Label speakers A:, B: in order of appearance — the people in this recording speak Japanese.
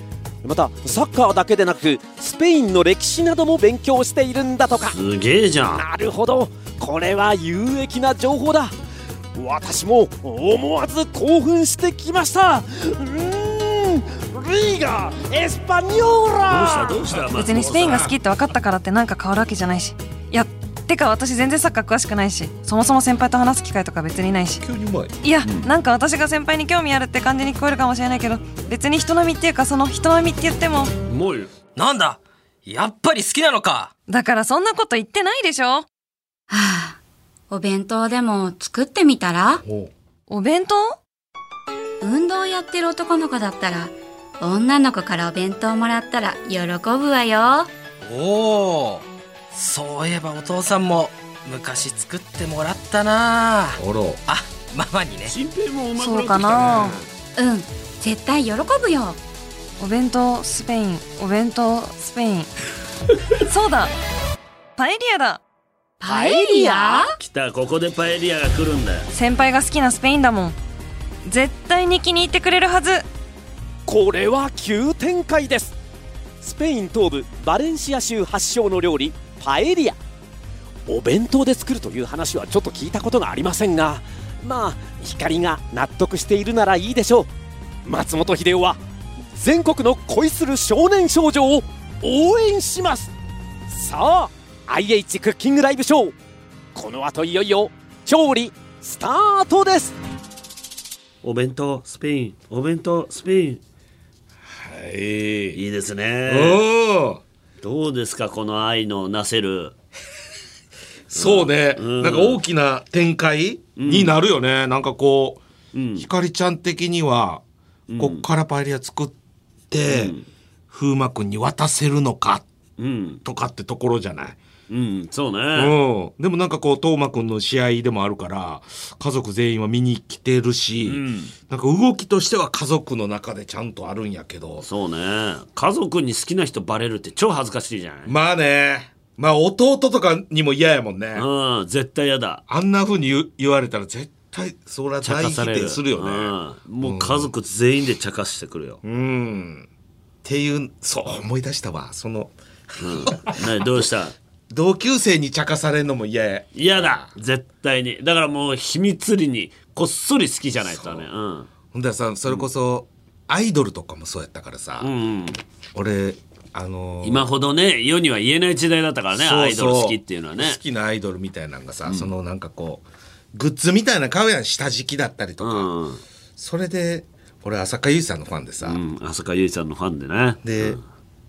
A: またサッカーだけでなくスペインの歴史なども勉強しているんだとか
B: すげえじゃん
A: なるほどこれは有益な情報だ私も思わず興奮してきましたうーんリーガエスパニョー
B: どうした
A: ラ
B: どうした松本さん
C: 別にスペインが好きって分かったからってなんか変わるわけじゃないしいやてか私全然サッカー詳しくないしそもそも先輩と話す機会とか別にないし
D: 急にうまい
C: いや、なんか私が先輩に興味あるって感じに聞こえるかもしれないけど別に人並みっていうかその人並みって言っても
B: もうよ
E: なんだやっぱり好きなのか
C: だからそんなこと言ってないでしょ
F: お弁当でも作ってみたら
C: お弁当
F: 運動やってる男の子だったら女の子からお弁当もらったら喜ぶわよ
E: おおそういえばお父さんも昔作ってもらったな
D: あ
E: あ
D: ら
E: ママにね
B: 新平もうまく
C: そう
B: な
C: か
B: ってきた
C: な
F: うん絶対喜ぶよ
C: お弁当スペインお弁当スペインそうだパエリアだ
F: パエリア
B: 来たここでパエリアが来るんだよ
C: 先輩が好きなスペインだもん絶対に気に入ってくれるはず
A: これは急展開ですスペイン東部バレンシア州発祥の料理パエリアお弁当で作るという話はちょっと聞いたことがありませんがまあ光が納得しているならいいでしょう松本秀夫は全国の恋する少年少女を応援しますさあ IH クッキングライブショーこの後いよいよ調理スタートです
B: お弁当スペインお弁当スペイン
D: はい
B: いいです
D: お
B: ね
D: ー
B: どうですかこの愛のなせる
D: そうね、
B: うん
D: なんか大きな展開になるよね、なんかこう、
B: うん
D: ひかりちゃん的には、こっからパエリア作って、風磨くんに渡せるのか
B: うん
D: とかってところじゃない
B: うん、そう
D: う
B: ね。
D: ん、でもなんかこう斗真君の試合でもあるから家族全員は見に来てるし、
B: ん
D: なんか動きとしては家族の中でちゃんとあるんやけど
B: そうね。家族に好きな人バレるって超恥ずかしいじゃない、
D: まあねまあ弟とかにも嫌やもんね、
B: うん、絶対嫌だ。
D: あんなふうに言う言われたら絶対そりゃ
B: 茶
D: 大
B: 化
D: 否
B: され
D: 定
B: る。
D: するよね、
B: うん、もう家族全員で茶化してくるよ。
D: うん。っていう、そう、思い出したわ。その、
B: ね、どうした
D: 同級生に茶化されるのも嫌や。
B: 嫌だ絶対に。だからもう秘密裏にこっそり好きじゃないとね。うん。
D: ほんだらさ、それこそ、アイドルとかもそうやったからさ、
B: うん、
D: 俺、あのー
B: 今ほどね世には言えない時代だったからね
D: そうそう
B: アイドル好きっていうのはね
D: 好きなアイドルみたいなのがさ、そのなんかこう、グッズみたいなの買うやん。下敷きだったりとか。
B: うん、
D: それで、俺、浅香唯さんのファンでさ、
B: うん、浅香唯さんのファンでね
D: で、